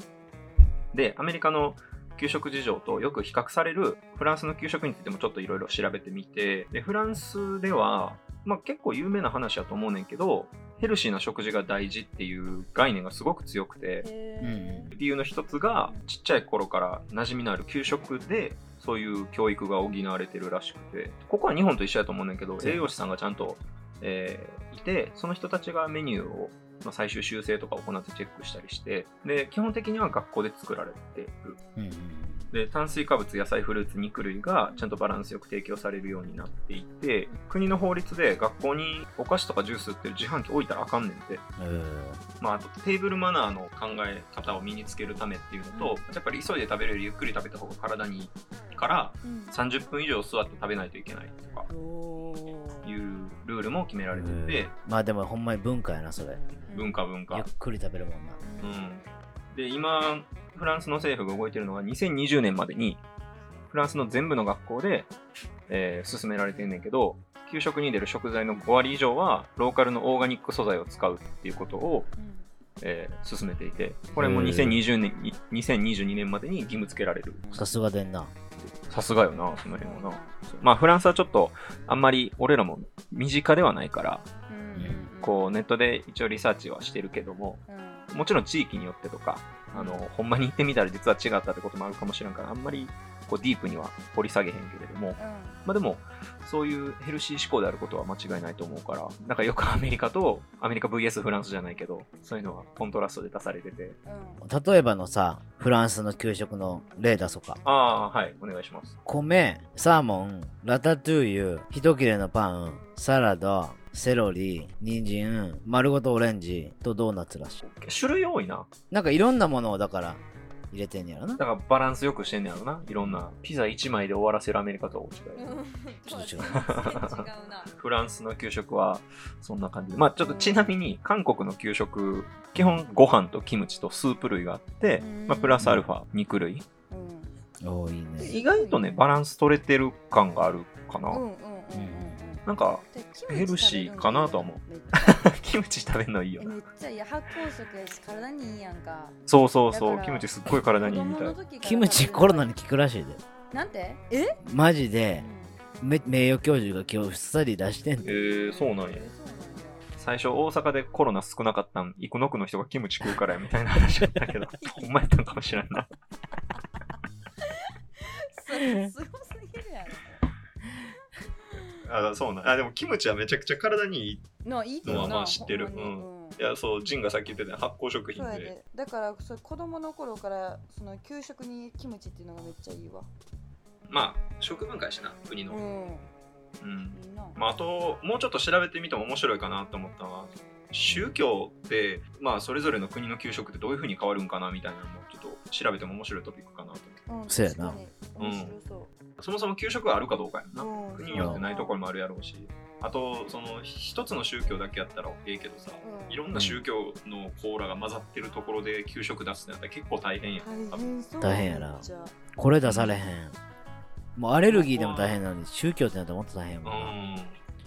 でアメリカの給食事情とよく比較されるフランスの給食についてもちょっといろいろ調べてみてでフランスでは、まあ、結構有名な話やと思うねんけどヘルシーな食事が大事っていう概念がすごく強くてへうん理由の一つがちっちゃい頃から馴染みのある給食でそういう教育が補われてるらしくてここは日本と一緒やと思うねんだけど栄養士さんがちゃんと、えーいてその人たちがメニューを、まあ、最終修正とか行ってチェックしたりしてで基本的には学校で作られてるうんうんで炭水化物野菜フルーツ肉類がちゃんとバランスよく提供されるようになっていて国の法律で学校にお菓子とかジュース売ってる自販機置いたらあかんねんてうんまあ、あとテーブルマナーの考え方を身につけるためっていうのと、やっぱり急いで食べるよりゆっくり食べた方が体にいいからうん30分以上座って食べないといけないとかおいーうルールも決められてて、まあでもほんまに文化やなそれ文化文ゆっ化、くり食べるもんなうん、で今フランスの政府が動いてるのが2020年までにフランスの全部の学校で、えー進められてんねんけど給食に出る食材の5割以上はローカルのオーガニック素材を使うっていうことをうんえー進めていて、これもへー2020年に、2022年までに義務付けられる。さすがでんなさすがよな、その辺はな。まあ、フランスはちょっと、あんまり俺らも身近ではないから、うんうんこう、ネットで一応リサーチはしてるけども、うんうんもちろん地域によってとか、あの、ほんまに行ってみたら実は違ったってこともあるかもしれんから、あんまり、こう、ディープには掘り下げへんけれども、まあでも、そういうヘルシー志向であることは間違いないと思うから、なんかよくアメリカと、アメリカ VS フランスじゃないけど、そういうのがコントラストで出されてて、う例えばのさフランスの給食の例だそうかああ、はい、お願いします。米サーモンラタトゥーユ一切れのパンサラダセロリ人参丸ごとオレンジとドーナツらしい種類多いな。なんかいろんなものをだから入れてんやろなだからバランスよくしてんねやろな。いろんな。ピザ1枚で終わらせるアメリカとは大違い。ん ちょっと違う違うなフランスの給食はそんな感じで。まあちょっとちなみに韓国の給食、基本ご飯とキムチとスープ類があって、まあプラスアルファ肉類。うんおおいいね意外とね、バランス取れてる感があるうかんうな。んうんうんなんか、 でヘルシーかなとは思うキムチ食べるのキムチ食べるのいいよな。めっちゃめっちゃいや発酵食やし体にいいやんかそうそうそだう。からキムチすっごい体にいいみたい。キムチコロナにに効くらしいでなんてえマジでめ名誉教授が今日ふっさり出してえんのー、そうなんや。最初大阪でコロナ少なかったん、幾野区の人がキムチ食うからやみたいな話だっ たけど、ほんまやったんかもしれんな。そうなんやそれすごすぎるやあそうなんあでもキムチはめちゃくちゃ体にいいろないいけどのなはまあ知ってるほまにうんいやそうジンがさっき言ってた発酵食そ品うやででだからそれ子供の頃からその給食にキムチっていうのがめっちゃいいわまあ食文化やしな国うのんうん、いいなまあ、あともうちょっと調べてみても面白いかなと思ったのは宗教ってまあそれぞれの国の給食ってどういうふうに変わるんかなみたいなのもちょっと調べても面白いトピックかなと思うってんそうやな確かに面白そうそもそも給食があるかどうかやんなうん国によってないところもあるやろうしあとその一つの宗教だけやったらええけどさうんいろんな宗教のコーラが混ざってるところで給食出すってなったら結構大変やん多大分変そう大変やなめっちゃこれ出されへんもうアレルギーでも大変なのに宗教ってなったらもっと大変やもんな